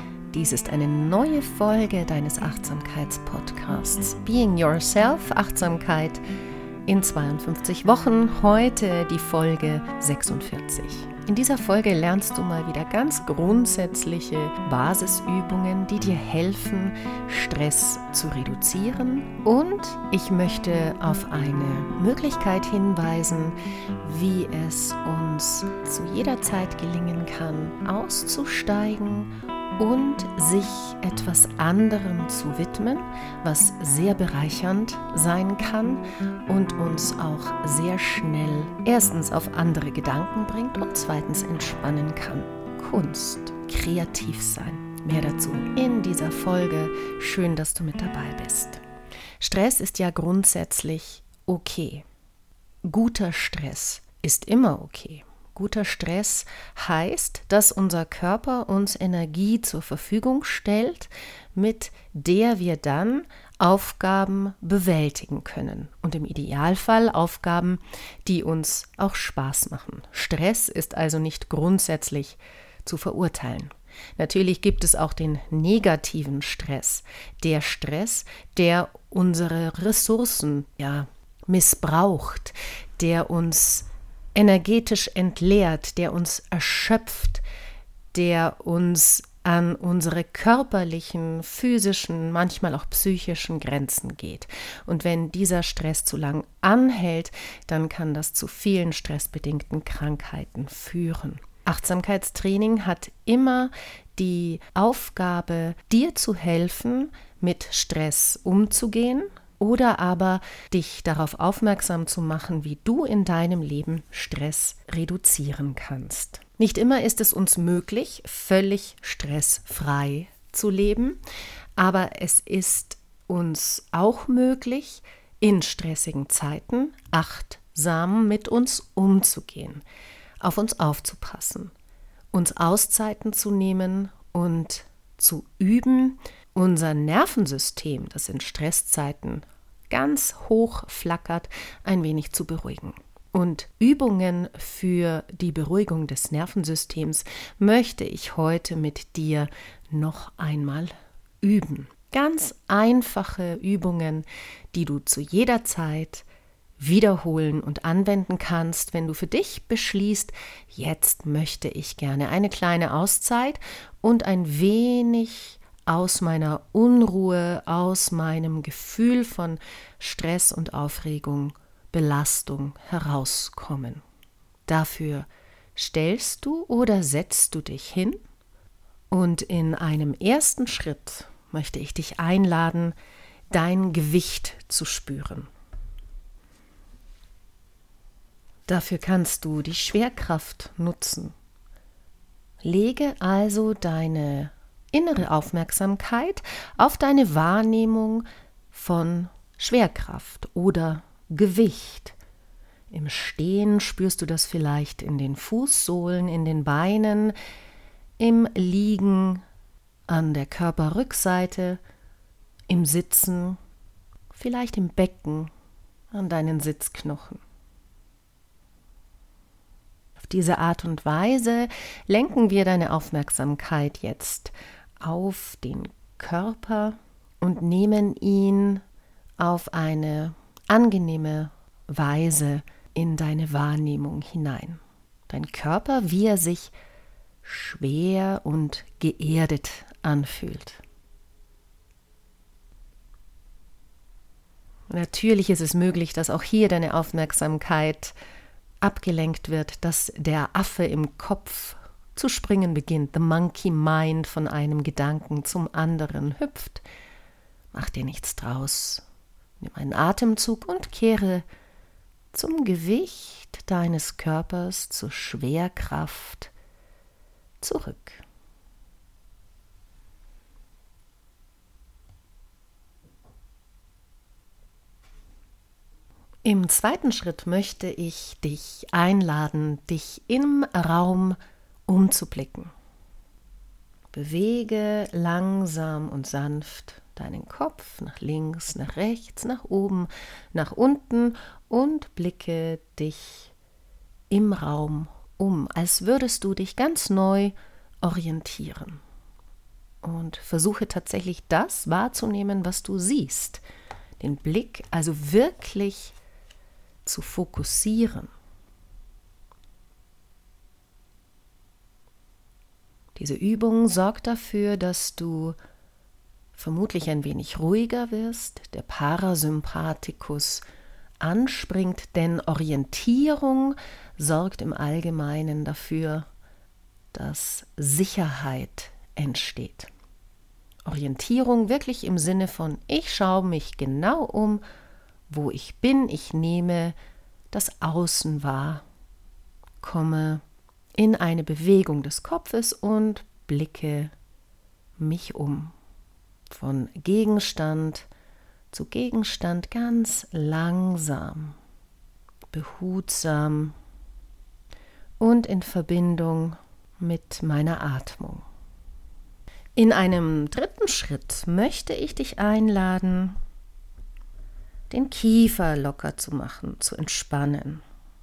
Dies ist eine neue Folge deines Achtsamkeitspodcasts Being Yourself Achtsamkeit in 52 Wochen. Heute die Folge 46. In dieser Folge lernst du mal wieder ganz grundsätzliche Basisübungen, die dir helfen, Stress zu reduzieren. Und ich möchte auf eine Möglichkeit hinweisen, wie es uns zu jeder Zeit gelingen kann, auszusteigen und sich etwas anderem zu widmen, was sehr bereichernd sein kann und uns auch sehr schnell erstens auf andere Gedanken bringt und zweitens entspannen kann. Kunst, kreativ sein. Mehr dazu in dieser Folge. Schön, dass du mit dabei bist. Stress ist ja grundsätzlich okay. Guter Stress ist immer okay. Guter Stress heißt, dass unser Körper uns Energie zur Verfügung stellt, mit der wir dann Aufgaben bewältigen können. Und im Idealfall Aufgaben, die uns auch Spaß machen. Stress ist also nicht grundsätzlich zu verurteilen. Natürlich gibt es auch den negativen Stress, der Stress, der unsere Ressourcen ja missbraucht, der uns energetisch entleert, der uns erschöpft, der uns an unsere körperlichen, physischen, manchmal auch psychischen Grenzen geht. Und wenn dieser Stress zu lang anhält, dann kann das zu vielen stressbedingten Krankheiten führen. Achtsamkeitstraining hat immer die Aufgabe, dir zu helfen, mit Stress umzugehen oder aber dich darauf aufmerksam zu machen, wie du in deinem Leben Stress reduzieren kannst. Nicht immer ist es uns möglich, völlig stressfrei zu leben, aber es ist uns auch möglich, in stressigen Zeiten achtsam mit uns umzugehen, auf uns aufzupassen, uns Auszeiten zu nehmen und zu üben, unser Nervensystem, das in Stresszeiten ganz hoch flackert, ein wenig zu beruhigen. Und Übungen für die Beruhigung des Nervensystems möchte ich heute mit dir noch einmal üben. Ganz einfache Übungen, die du zu jeder Zeit wiederholen und anwenden kannst, wenn du für dich beschließt, jetzt möchte ich gerne eine kleine Auszeit und ein wenig aus meiner Unruhe, aus meinem Gefühl von Stress und Aufregung, Belastung herauskommen. Dafür stellst du oder setzt du dich hin und in einem ersten Schritt möchte ich dich einladen, dein Gewicht zu spüren. Dafür kannst du die Schwerkraft nutzen. Lege also deine innere Aufmerksamkeit auf deine Wahrnehmung von Schwerkraft oder Gewicht. Im Stehen spürst du das vielleicht in den Fußsohlen, in den Beinen, im Liegen an der Körperrückseite, im Sitzen, vielleicht im Becken, an deinen Sitzknochen. Auf diese Art und Weise lenken wir deine Aufmerksamkeit jetzt auf den Körper und nehmen ihn auf eine angenehme Weise in deine Wahrnehmung hinein. Dein Körper, wie er sich schwer und geerdet anfühlt. Natürlich ist es möglich, dass auch hier deine Aufmerksamkeit abgelenkt wird, dass der Affe im Kopf zu springen beginnt, the monkey mind von einem Gedanken zum anderen hüpft. Mach dir nichts draus. Nimm einen Atemzug und kehre zum Gewicht deines Körpers, zur Schwerkraft zurück. Im zweiten Schritt möchte ich dich einladen, dich im Raum umzublicken. Bewege langsam und sanft deinen Kopf nach links, nach rechts, nach oben, nach unten und blicke dich im Raum um, als würdest du dich ganz neu orientieren. Und versuche tatsächlich das wahrzunehmen, was du siehst. Den Blick also wirklich zu fokussieren. Diese Übung sorgt dafür, dass du vermutlich ein wenig ruhiger wirst, der Parasympathikus anspringt, denn Orientierung sorgt im Allgemeinen dafür, dass Sicherheit entsteht. Orientierung wirklich im Sinne von, ich schaue mich genau um, wo ich bin, ich nehme das Außen wahr, komme in eine Bewegung des Kopfes und blicke mich um. Von Gegenstand zu Gegenstand ganz langsam, behutsam und in Verbindung mit meiner Atmung. In einem dritten Schritt möchte ich dich einladen, den Kiefer locker zu machen, zu entspannen.